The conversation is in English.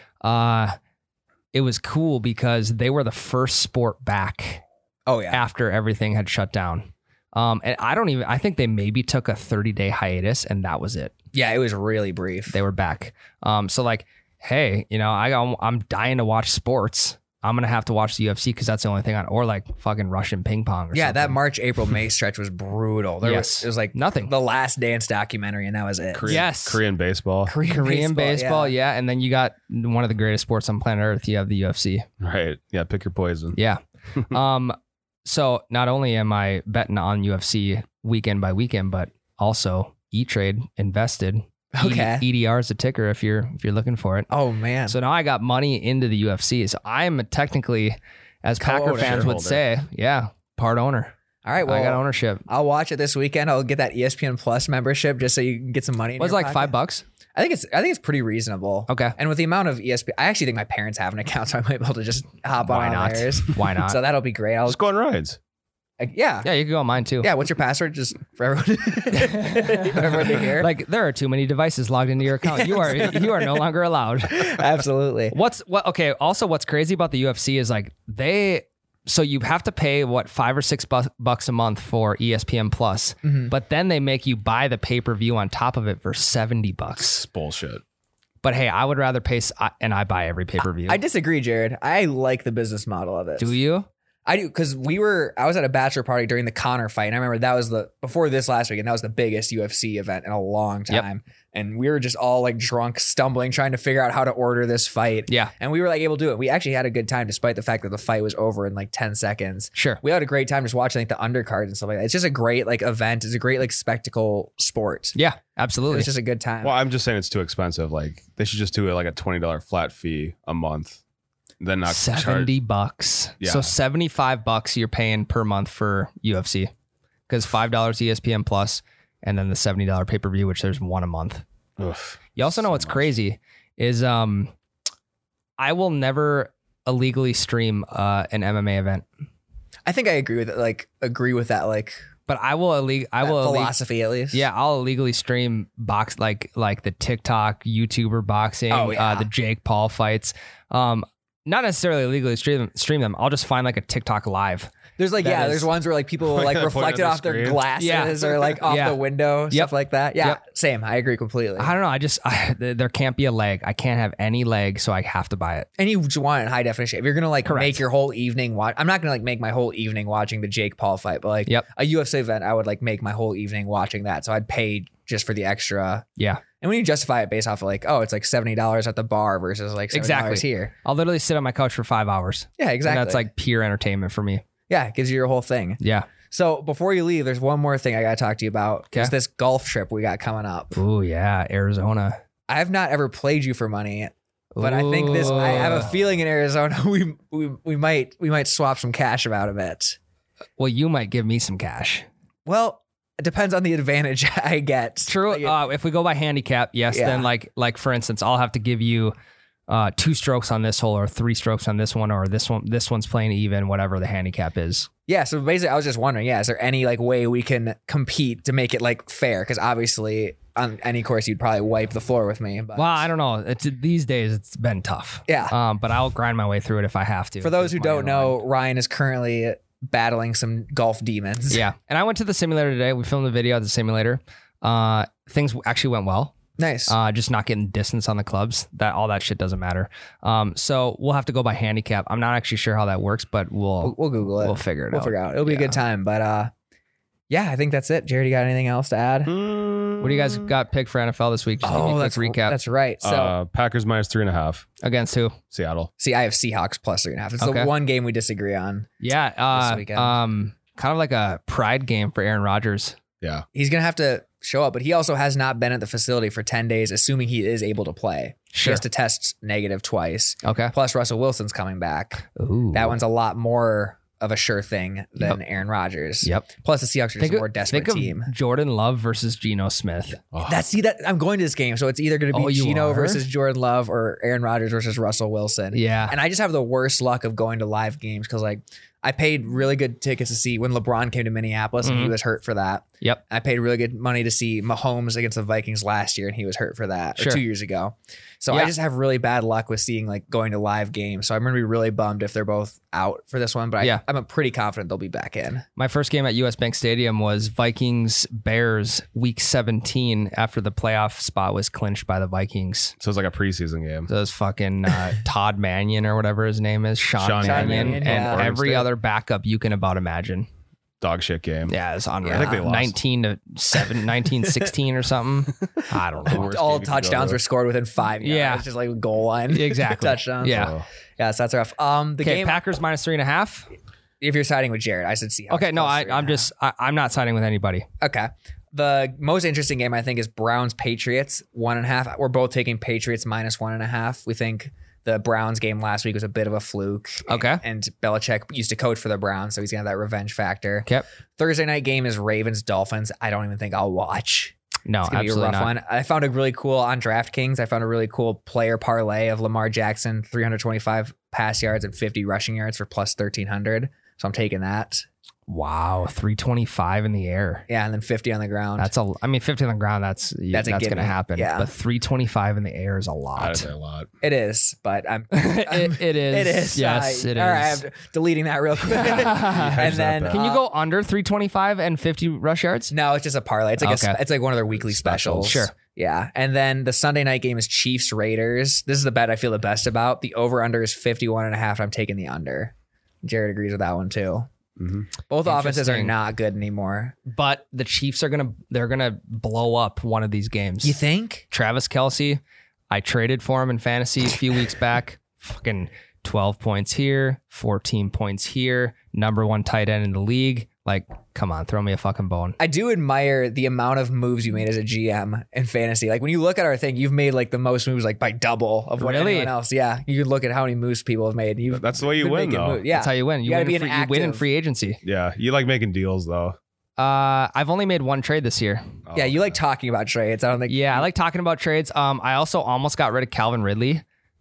uh, it was cool because they were the first sport back Oh yeah. after everything had shut down. Um, and I don't even. I think they maybe took a thirty day hiatus, and that was it Yeah, it was really brief. they were back. Um, so like, hey, you know, I got, I'm dying to watch sports. I'm gonna have to watch the UFC because that's the only thing on, or like fucking Russian ping pong. Or yeah, that something. March, April, May stretch was brutal. There Yes. was it was like nothing. the last dance documentary and that was it. Korean, yes. Korean baseball. Korean, Korean baseball, yeah. and then you got one of the greatest sports on planet Earth. You have the UFC. Right. Yeah. Pick your poison. Yeah. um. So not only am I betting on UFC weekend by weekend, but also E Trade invested. E- Okay. EDR is a ticker if you're if you're looking for it. Oh man. So now I got money into the UFC. So I'm technically, as Packer Co-owner. fans Shareholder. would say, yeah, part owner. All right, well I got ownership. I'll watch it this weekend. I'll get that E ESPN Plus membership just so you can get some money. in Was it your like pocket. five bucks? I think it's I think it's pretty reasonable. Okay. And with the amount of ESP, I actually think my parents have an account, so I might be able to just hop Why on not? theirs. Why not? So that'll be great. I'll Let's go on rides. uh, yeah. yeah. yeah, you could go on mine too. What's your password? Just for everyone, for everyone to hear. Like there are too many devices logged into your account. You are you are no longer allowed. Absolutely. What's what? Okay. Also, what's crazy about the UFC is like they. So you have to pay what five or six bu- bucks a month for E ESPN Plus, Mhm. but then they make you buy the pay per view on top of it for seventy bucks. It's bullshit. But hey, I would rather pay, s- I- and I buy every pay per view. I disagree, Jared. I like the business model of it. Do you? I do because we were. I was at a bachelor party during the Connor fight, and I remember that was the before this last week, and that was the biggest UFC event in a long Yep. time. And we were just all like drunk, stumbling, trying to figure out how to order this fight. Yeah, And we were like able to do it. We actually had a good time, despite the fact that the fight was over in like ten seconds. sure. We had a great time just watching like the undercards and stuff like that. It's just a great like event. It's a great like spectacle sport. Yeah, It absolutely. was just a good time. Well, I'm just saying it's too expensive. Like they should just do it like a twenty dollar flat fee a month, then not charge. seventy bucks. Yeah. So seventy five bucks you're paying per month for UFC, because five dollars E ESPN Plus, and then the seventy dollar pay per view, which there's one a month. Oof. You also know So what's much. crazy is um, I will never illegally stream uh, an MMA event, I think I agree with it, like agree with that like but I will illeg- I that will illeg- philosophy at least. Yeah, I'll illegally stream box like like the TikTok YouTuber boxing, Oh, yeah. uh, the Jake Paul fights. Um, not necessarily illegally stream stream them. I'll just find like a TikTok live. There's like That yeah, is- there's ones where like people Point like at the reflected off their screen. glasses Yeah. or like off Yeah. the window Yep. stuff like that. Yeah, Yep. same. I agree completely. I don't know. I just I, th- there can't be a leg. I can't have any leg, so I have to buy it. and you j- want it in high definition. If you're gonna like Correct. make your whole evening watch, I'm not gonna like make my whole evening watching the Jake Paul fight, but like Yep. a UFC event, I would like make my whole evening watching that. So I'd pay just for the extra. Yeah, And when you justify it based off of like, oh, it's like seventy dollars at the bar versus like $70 Exactly. here. I'll literally sit on my couch for five hours. Yeah, exactly. And that's like pure entertainment for me. yeah, it gives you your whole thing. Yeah. So before you leave, there's one more thing I gotta talk to you about. Okay. Is this golf trip we got coming up? Ooh yeah, Arizona. I've I've not ever played you for money, but I think this. I have a feeling in Arizona we we we might we might swap some cash about a bit. Well, you might give me some cash. Well, it depends on the advantage I get. True. Like, Uh, if we go by handicap, yes. Yeah. Then like like for instance, I'll have to give you uh, two strokes on this hole, or three strokes on this one, or this one. This one's playing even, whatever the handicap is. yeah. So basically, I was just wondering. Yeah, is there any like way we can compete to make it like fair? Because obviously, on any course, you'd probably wipe the floor with me. But Well, I don't know. It's these days it's been tough. Yeah. Um, but I'll grind my way through it if I have to. for those who There's don't money on the line. know, Ryan is currently battling some golf demons. Yeah. And I went to the simulator today. We filmed the video at the simulator. Uh, things actually went well. Nice. Uh, just not getting distance on the clubs. That all that shit doesn't matter. Um, so we'll have to go by handicap. I'm not actually sure how that works, but we'll, we'll we'll Google it. we'll figure it We'll out. figure out. It'll be a Yeah. good time. But uh, yeah, I think that's it. Jared, you got anything else to add? What do Mm. you guys got picked for NFL this week? Hmm. Just give me a quick Oh, that's recap That's right. So uh, Packers minus three and a half. against who? Seattle. see, I have Seahawks plus three and a half. It's Okay. the one game we disagree on. Yeah, This uh, weekend. um, kind of like a pride game for Aaron Rodgers. He's gonna have to show up, but he also has not been at the facility for ten days, assuming he is able to play. He Sure. has to test negative twice. Okay. Plus, Russell Wilson's coming back. Ooh. That one's a lot more of a sure thing than Aaron Rodgers. Yep. Plus, the Seahawks are just Think a of- more desperate think of team. Jordan Love versus Geno Smith. Oh, That's see that I'm going to this game, so it's either going to be Oh, you Gino are? versus Jordan Love or Aaron Rodgers versus Russell Wilson. Yeah. And I just have the worst luck of going to live games because like I paid really good tickets to see when LeBron came to Minneapolis and he Mhm. was hurt for that. Yep. I paid really good money to see Mahomes against the Vikings last year and he was hurt for that or Sure. two years ago. So I Yeah. just have really bad luck with seeing like going to live games. So I'm gonna be really bummed if they're both out for this one, but I, Yeah. I'm pretty confident they'll be back in. My first game at US Bank Stadium was Vikings Bears week 17 after the playoff spot was clinched by the Vikings. so it's like a preseason game. So it was fucking uh, Todd Mannion or whatever his name is, Sean, Sean Mannion, Mannion, and yeah. Oregon every State. other backup you can about imagine. Dog shit game. Yeah, it's unreal. I think they lost. 19 to 7, 19 16 or something. I don't know. Worst All game you could go touchdowns to. were scored within five yards. Yeah. Just like goal line. Exactly. touchdowns. Yeah. So, Yeah, so that's rough. Um, the okay, game. Packers minus three and a half. if you're siding with Jared, I should see. Okay, no, I, I'm just, I, I'm not siding with anybody. okay. The most interesting game I think is Browns Patriots one and a half. We're both taking Patriots minus one and a half. We think the Browns game last week was a bit of a fluke. Okay. and, Belichick used to coach for the Browns, so he's gonna have that revenge factor. Okay. Thursday night game is Ravens Dolphins. I don't even think I'll watch. No, It's gonna be a absolutely rough not. one. I found a really cool on DraftKings. I found a really cool player parlay of Lamar Jackson, 325 pass yards and 50 rushing yards for plus 1300. So I'm taking that. Wow, 325 in the air. Yeah, and then 50 on the ground. That's a. I mean, 50 on the ground. That's That's that's, a going to given. happen. Yeah. But 325 in the air is a I would lot. say a lot. it is, but I'm. it, it is. it is. Yes, I, it all right, is. I'm deleting that real quick. Uh, and Hedge that then bet. Can you go under 325 and 50 rush yards? No, it's just a parlay. It's like a, Okay. sp- it's like one of their weekly specials. Specials. Sure. Yeah, and then the Sunday night game is Chiefs Raiders. This is the bet I feel the best about. The over under is 51 and a half. I'm taking the under. Jared agrees with that one too. Mhm. Both offenses are Interesting. not good anymore. But the Chiefs are going to they're going to blow up one of these games. You think? Travis Kelsey, I traded for him in fantasy a few weeks back. Fucking 12 points here, 14 points here. Number one tight end in the league. Like, come on, throw me a fucking bone. I do admire the amount of moves you made as a GM in fantasy. Like when you look at our thing, you've made like the most moves, like by double of what Really? anyone else. Yeah, you could look at how many moves people have made. You've That's the way you been win, making though. moves. Yeah, That's how you win. You, You gotta win, be in an free, you win in active- free agency. Yeah, you like making deals though. Uh, I've only made one trade this year. Oh, yeah. You like talking about trades. I don't think. Yeah, I like talking about trades. Um, I also almost got rid of Calvin Ridley,